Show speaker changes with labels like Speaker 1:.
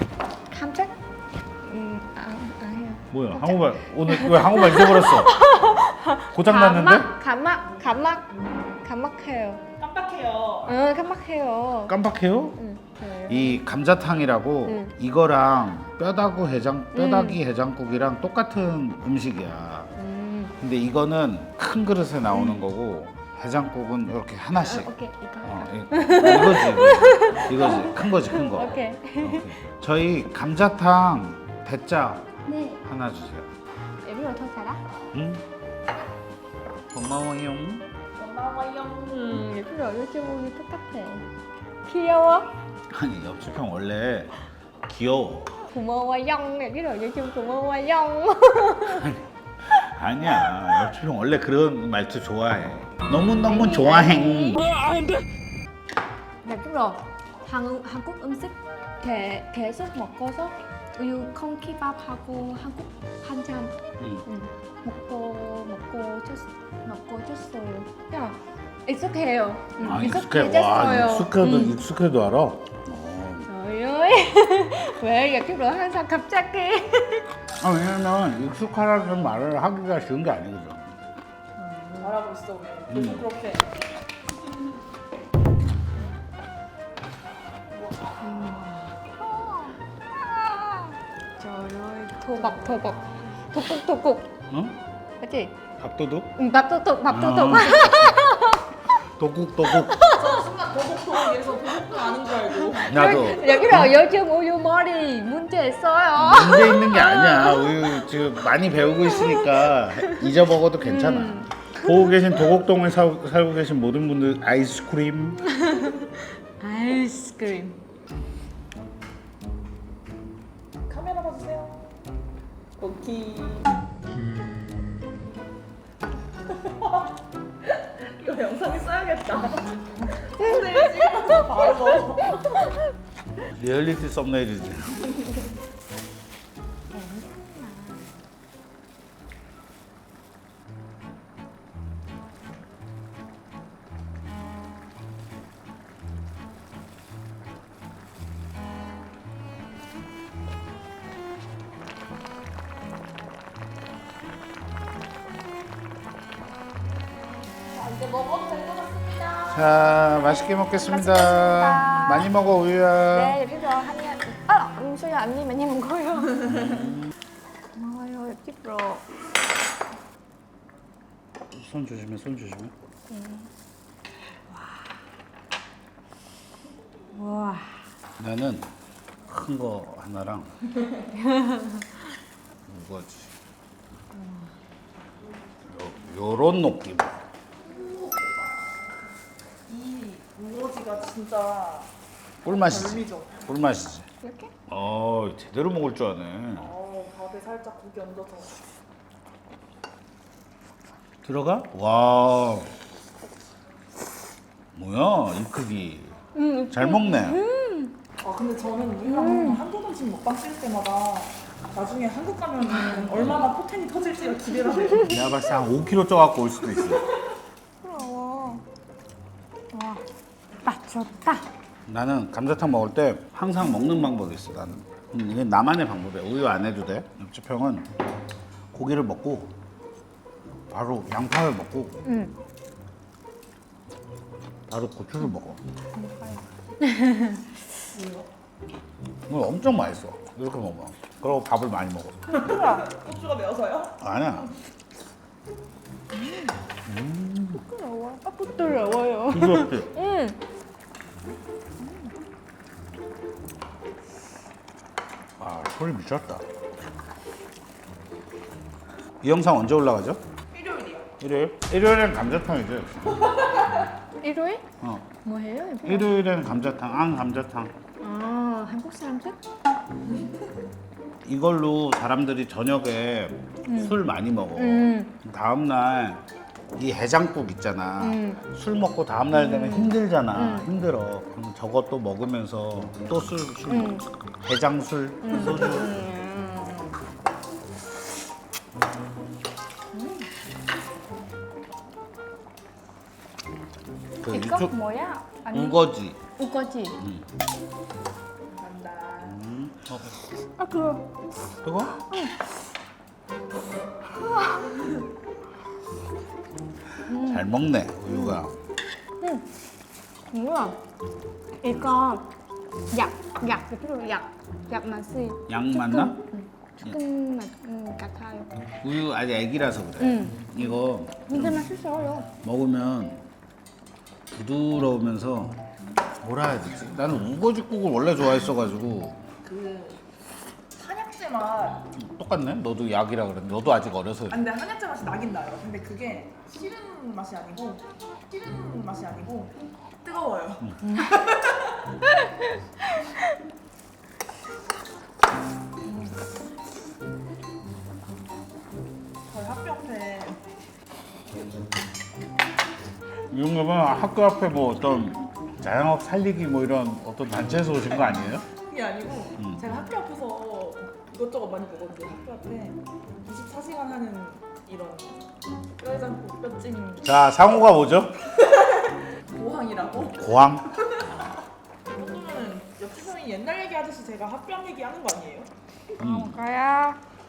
Speaker 1: 감자? 음, 아, 아니요.
Speaker 2: 뭐야? 한국말 오늘 왜 한국말 잊어버렸어? 고장 났는데?
Speaker 1: 감막, 감막, 감막, 감막해요.
Speaker 3: 깜빡해요.
Speaker 1: 응, 감막해요.
Speaker 2: 깜빡해요?
Speaker 1: 응, 그래요.
Speaker 2: 이 감자탕이라고
Speaker 1: 응.
Speaker 2: 이거랑 뼈다구 해장 뼈다귀 해장국이랑 똑같은 음식이야.
Speaker 1: 음,
Speaker 2: 근데 이거는 큰 그릇에 나오는 거고 해장국은 이렇게 하나씩.
Speaker 1: 어, 오케이, 이거.
Speaker 2: 어, 이- 이거지, 이거지, 이거지, 큰 거지, 큰 거.
Speaker 1: 오케이.
Speaker 2: 오케이. 저희 감자탕 대짜
Speaker 1: 네,
Speaker 2: 하나 주세요.
Speaker 1: 여기로 더 살아?
Speaker 2: 응? 고마워요.
Speaker 3: 고마워요.
Speaker 1: 음, 요즘 보기 똑같아. 귀여워?
Speaker 2: 아니 옆집 형 원래 귀여워.
Speaker 1: 고마워요. 여기로 요즘 고마워요.
Speaker 2: 아니야 옆집 형 원래 그런 말투 좋아해. 너무 너무 좋아해.
Speaker 1: 여기로 한, 한국 음식 개, 계속 먹어서 우유 콩키밥하고 한국 반찬
Speaker 2: 응.
Speaker 1: 응. 먹고 먹고 줬 먹고 줬어요. 야 익숙해요. 응,
Speaker 2: 아 익숙해.
Speaker 1: 익숙해졌어요.
Speaker 2: 와 익숙해도
Speaker 1: 응.
Speaker 2: 익숙해도 알아.
Speaker 1: trời ơi 왜 여기로 항상 갑자기
Speaker 2: 아 왜냐면 익숙하다는 말을 하기가 쉬운 게 아니거든.
Speaker 3: 잘하고 있어 우리.
Speaker 2: 음.
Speaker 3: 요즘 그렇게.
Speaker 1: trời ơi 토박 토박 톡톡 톡톡
Speaker 2: 응?
Speaker 1: 맞지?
Speaker 2: 밥도둑?
Speaker 1: 응 밥톡톡 밥톡톡
Speaker 2: 아. 도국 도국.
Speaker 3: 도곡도 이래서 도곡도 아는 줄 알고.
Speaker 2: 나도.
Speaker 1: 여기로 요즘 우유 머리 문제 있어요
Speaker 2: 문제 있는 게 아니야. 우유 지금 많이 배우고 있으니까 잊어먹어도 괜찮아.
Speaker 1: 음.
Speaker 2: 보고 계신 도곡동에 사, 살고 계신 모든 분들 아이스크림.
Speaker 1: 아이스크림
Speaker 3: 카메라 봐주세요. 오키. 이 거 영상에 써야겠다. 근데 지금 바로.
Speaker 2: 리얼리티 썸네일이지.
Speaker 3: 먹어도 될 것 같습니다.
Speaker 2: 자, 맛있게 먹겠습니다.
Speaker 1: 맛있겠습니다.
Speaker 2: 많이 먹어 우유야.
Speaker 1: 네 여기로 한입 아 음수야 언니 많이 먹어요 고마워요 옆집으로
Speaker 2: 손 조심해, 손 조심해.
Speaker 1: 우와
Speaker 2: 나는 큰 거 하나랑 이거지. 요, 요런 느낌.
Speaker 3: 진짜
Speaker 2: 꿀맛이지.
Speaker 3: 별미죠.
Speaker 2: 꿀맛이지.
Speaker 1: 이렇게?
Speaker 2: 어, 제대로 먹을 줄 아네.
Speaker 3: 어, 밥에 살짝 고기 얹어서.
Speaker 2: 들어가? 와. 뭐야, 이 크기. 음잘 먹네.
Speaker 3: 아 근데 저는 우리랑 한국 음식 먹방 찍을 때마다 나중에 한국 가면 얼마나 포텐이 터질지를 기대를 해요.
Speaker 2: 내가 봤을 때 한 5kg 쪄갖고 올 수도 있어.
Speaker 1: 좋다
Speaker 2: 나는 감자탕 먹을 때 항상 먹는 방법이 있어. 나는 음, 이게 나만의 방법이야. 우유 안 해도 돼. 옆집 형은 고기를 먹고 바로 양파를 먹고
Speaker 1: 응
Speaker 2: 바로 고추를 먹어. 이거 엄청 맛있어. 이렇게 먹어. 그리고 밥을 많이 먹어.
Speaker 3: 고추가 매워서요?
Speaker 2: 아니야.
Speaker 1: 부러워 아 부드러워요
Speaker 2: 부드럽지? 소리 미쳤다. 이 영상 언제 올라가죠?
Speaker 3: 일요일이요.
Speaker 2: 일요일? 일요일엔 감자탕이죠.
Speaker 1: 일요일?
Speaker 2: 어.
Speaker 1: 뭐 해요? 여기?
Speaker 2: 일요일엔 감자탕, 앙 감자탕.
Speaker 1: 아 한국 사람들?
Speaker 2: 이걸로 사람들이 저녁에 술 많이 먹어.
Speaker 1: 음.
Speaker 2: 다음 날 이 해장국 있잖아.
Speaker 1: 음.
Speaker 2: 술 먹고 다음날 되면 힘들잖아. 음. 음. 힘들어. 그럼 저것도 먹으면서 또 술, 술.
Speaker 1: 음.
Speaker 2: 해장술, 그 소주. 그
Speaker 1: 이거
Speaker 2: 육수-
Speaker 1: 뭐야? 아니
Speaker 2: 우거지.
Speaker 1: 우거지. 음아 그거
Speaker 2: 그거? 잘 먹네 우유가.
Speaker 1: 뭐야? 이거 약, 약, 그 약, 약 맛이
Speaker 2: 양 맞나?
Speaker 1: 음, 조금 맛 음, 같아요.
Speaker 2: 우유 아직 애기라서 그래.
Speaker 1: 음,
Speaker 2: 이거
Speaker 1: 근데 맛있어요.
Speaker 2: 먹으면 부드러우면서 뭐라 해야 되지? 나는 우거지국을 원래 좋아했어가지고
Speaker 3: 그 한약재 맛.
Speaker 2: 똑같네. 너도 약이라 그랬는데 너도 아직 어려서
Speaker 3: 아, 근데 한약재 맛이 나긴 나요. 근데 그게 싫은 맛이 아니고 싫은 맛이 아니고 뜨거워요. 저희 학교 앞에
Speaker 2: 이런 거면 학교 앞에 뭐 어떤 자영업 살리기 뭐 이런 어떤 단체에서 오신 거 아니에요?
Speaker 3: 그게 아니고
Speaker 2: 음.
Speaker 3: 제가 학교 앞에서 이것저것 많이 먹었는데 학교 앞에 24시간 하는 이런 뼈해장국 뼈찜
Speaker 2: 자 상호가 뭐죠?
Speaker 3: 고항이라고
Speaker 2: 고항.
Speaker 3: 그러면 옆집 사람이 옛날 얘기 하듯이 제가 학교 앞 얘기 하는 거 아니에요?
Speaker 2: 음.
Speaker 1: 가야.